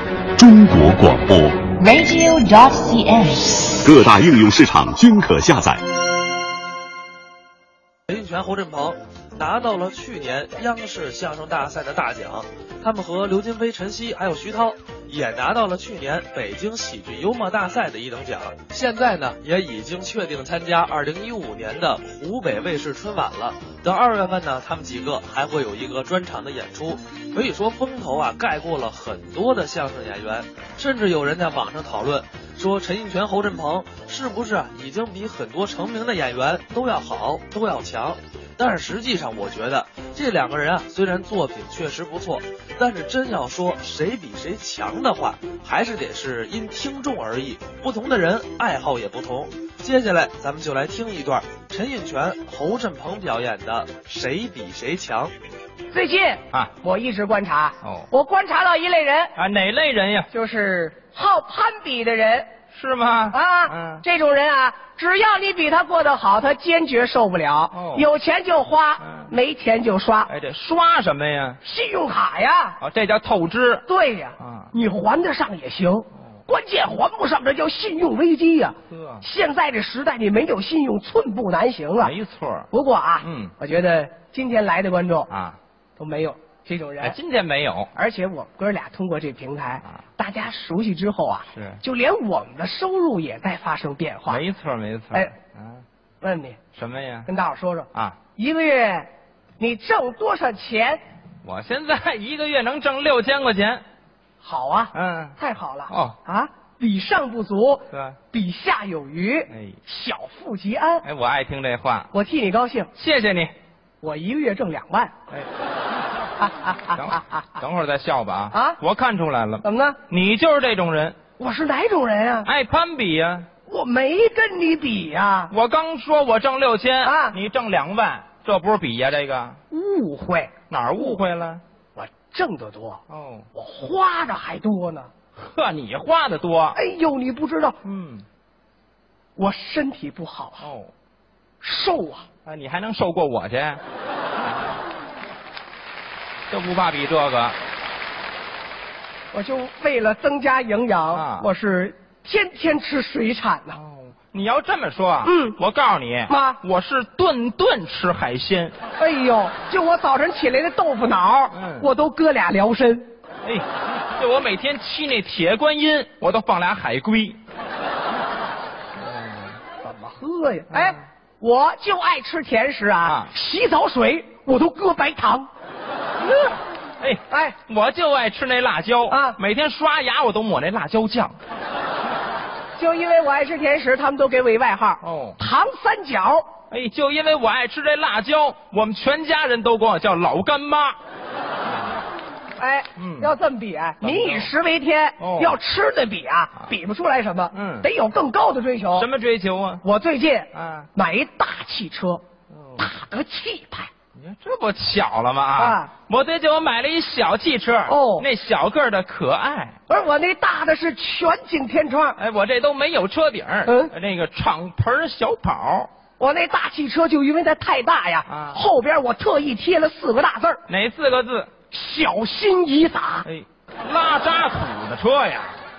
中国广播。 radio.cn。各大应用市场均可下载。陈印泉、侯振鹏拿到了去年央视相声大赛的大奖，他们和刘金飞、陈曦还有徐涛也拿到了去年北京喜剧幽默大赛的一等奖。现在呢，也已经确定参加2015年的湖北卫视春晚了。到二月份呢，他们几个还会有一个专场的演出。可以说，风头啊盖过了很多的相声演员，甚至有人在网上讨论说，陈印泉、侯振鹏是不是啊已经比很多成名的演员都要好，都要强？但是实际上，我觉得这两个人啊，虽然作品确实不错，但是真要说谁比谁强的话，还是得是因听众而异，不同的人爱好也不同。接下来，咱们就来听一段陈印泉、侯振鹏表演的《谁比谁强》。最近啊我一直观察，哦我观察到一类人，啊，哪类人呀？就是好攀比的人是吗？啊，嗯，这种人啊，只要你比他过得好，他坚决受不了。哦有钱就花，嗯没钱就刷，哎，这刷什么呀？信用卡呀，哦，这叫透支。对呀，啊哦你还得上也行。关键还不上，这叫信用危机呀、呵现在这时代，你没有信用，寸步难行啊。没错儿不过啊，嗯我觉得今天来的观众啊，都没有这种人。哎，今天没有。而且我们哥俩通过这平台啊，大家熟悉之后啊是，就连我们的收入也在发生变化。没错儿没错儿。哎啊，问你，什么呀？跟大伙儿说说，啊，一个月你挣多少钱？我现在一个月能挣六千块钱。好啊，嗯，太好了。哦啊，比上不足，对比下有余，哎小富即安。哎，我爱听这话，我替你高兴，谢谢你。我一个月挣两万。 哎，哈哈哈等哈哈等会儿再笑吧啊！啊我看出来了，怎么呢？你就是这种人，我是哪种人啊？爱攀比呀、我没跟你比呀、我刚说我挣六千啊你挣两万，这不是比呀、这个误会，哪儿误会了？我挣得多。哦，我花的还多呢。呵，你花的多。哎呦，你不知道，嗯，我身体不好啊，哦，瘦啊，啊，你还能瘦过我去？ 这不怕比这个我就为了增加营养，啊我是天天吃水产呐、哦。你要这么说啊，嗯我告诉你，妈我是顿顿吃海鲜。哎呦，就我早晨起来的豆腐脑，嗯我都搁俩辽参。哎，就我每天沏那铁观音，我都放俩海龟。怎么喝呀？哎，我就爱吃甜食啊，嗯啊洗澡水我都搁白 糖。哎哎，我就爱吃那辣椒啊每天刷牙我都抹那辣椒酱。就因为我爱吃甜食，他们都给我一外号，哦糖三角。哎，就因为我爱吃这辣椒，我们全家人都管我叫老干妈。哎，嗯要这么比啊，怎么民着以食为天，哦要吃的比啊，比不出来什么，嗯得有更高的追求。什？么追求啊？我最近啊买一大汽车，哦大的气派，你看这不巧了吗？啊我对就我买了一小汽车，哦那小个儿的可爱，而我那大的是全景天窗，哎，我这都没有车顶，嗯那个敞篷小跑，我那大汽车就因为它太大呀，啊后边我特意贴了四个大字儿哪四个字？小心翼洒，哎，拉渣土的车呀。